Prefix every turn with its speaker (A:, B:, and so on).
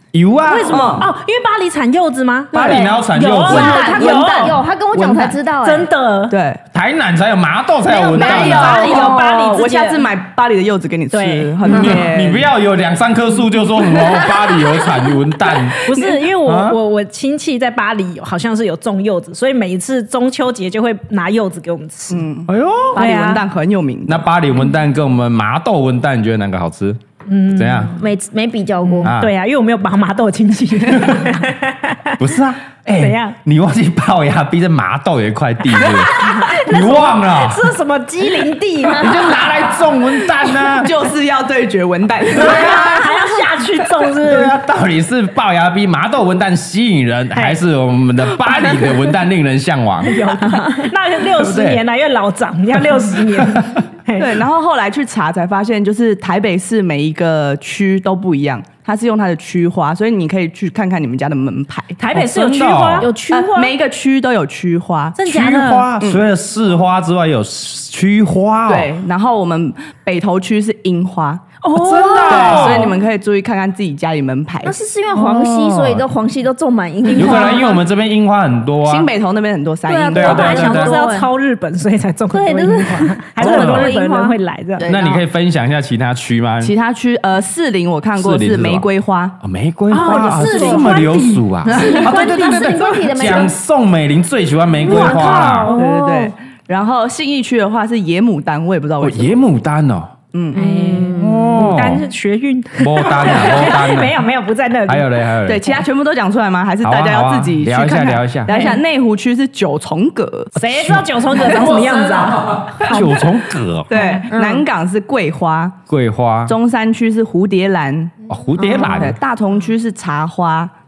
A: 油啊？
B: 为什么？哦，因为巴黎产柚子吗？
A: 巴黎哪有产柚
B: 有
A: 子？
B: 啊
C: 他
B: 有
C: 滚蛋有，哦他跟我讲我才知道，哎
B: 真的，
D: 对，
A: 台南才有麻豆才有文
B: 巴
A: 旦
B: 黎
A: 啊。
B: 巴黎有巴黎自己的，
D: 我下次买巴黎的柚子给你吃，
B: 对
D: 很甜。
A: 嗯你不要有两三棵树就说什么巴黎有产文旦，
B: 不是，因为我、
A: 啊
B: 我我亲戚在巴黎有好像是有种柚子，所以每一次中秋节就会拿柚子给我们吃。
A: 哎呦，
D: 巴黎文旦很有名的，
A: 那巴黎文旦跟我们麻豆文旦，你觉得哪个好吃？嗯，怎样
C: 没没比较过，
A: 啊？
B: 对，啊，因为我没有爸妈都有 亲戚，
A: 不是啊，哎，
B: 怎样
A: 你忘记龅牙逼在麻豆有一块地是不是你忘了？
B: 是什么鸡零地吗？
A: 你就拿来种文旦啊呢？
D: 就是要对决文旦。
B: 还要下去种是不
A: 对
B: 是？
A: 啊，到底是龅牙逼麻豆文旦吸引人，还是我们的巴黎的文旦令人向往？
B: 那六十年啊来，因为老长，要六 十年。嘿
D: 对，然后后来去查才发现，就是台北市每一个区都不一样，它是用它的区花，所以你可以去看看你们家的门牌。
B: 台北是有
A: 哦真
B: 区
A: 的哦
B: 花，
C: 有区
D: 呃
C: 花，
D: 每一个区都有区花。
B: 真的
A: 区
B: 假的？
A: 花除了市花之外，有区花哦。
D: 对，然后我们北投区是樱花，
B: 哦，
A: 真的哦
D: 对，所以你们可以注意看看自己家里门牌
C: 那。是是因为黄溪，
A: 哦
C: 所以都黄溪都种满樱
A: 有可
C: 花
A: 能因为我们这边樱花很多啊。
D: 新北投那边很多山樱
A: 对啊
D: 花
B: 我本来想说是
C: 对啊对
B: 要
C: 啊
B: 抄日本，所以才种很多
C: 对就是
B: 樱花， 还是很多日本人会来这样。
D: 对
A: 那你可以分享一下其他区吗？
D: 其他区呃，士林我看过
A: 士林是
D: 是
A: 什么
D: 玫瑰花，
A: 哦，玫瑰花
C: 哦
A: 啊
C: 是
A: 这么流俗啊！啊，对对对
C: 是
A: 对
C: 你问题的
A: 对，
C: 玫瑰
A: 讲宋美龄最喜欢玫瑰花啊
B: 哇
A: 啦
B: 靠。
D: 对对对
B: 哦。
D: 然后信义区的话是野牡丹，我也不知道
A: 哦，
D: 为什么。
A: 野牡丹哦，
B: 嗯，
C: 哎
A: 牡
B: 单是学运，
A: 牡丹啊，牡丹啊，
B: 没有没有不在那里。
A: 还有嘞，还有嘞，
D: 对，其他全部都讲出来吗？还是
A: 好啊
D: 大家
A: 好啊
D: 要自己去
A: 聊
D: 看
A: 一下
D: 看？
A: 聊一下
D: 聊一下。内湖区是九重阁，
B: 谁知道九重阁长什么样子啊？
A: 九重葛哦，
D: 对，南港是桂花，
A: 桂花，
D: 中嗯山区是蝴蝶兰，
A: 哦蝴蝶
D: 对
A: 兰，
D: 大同区是茶花，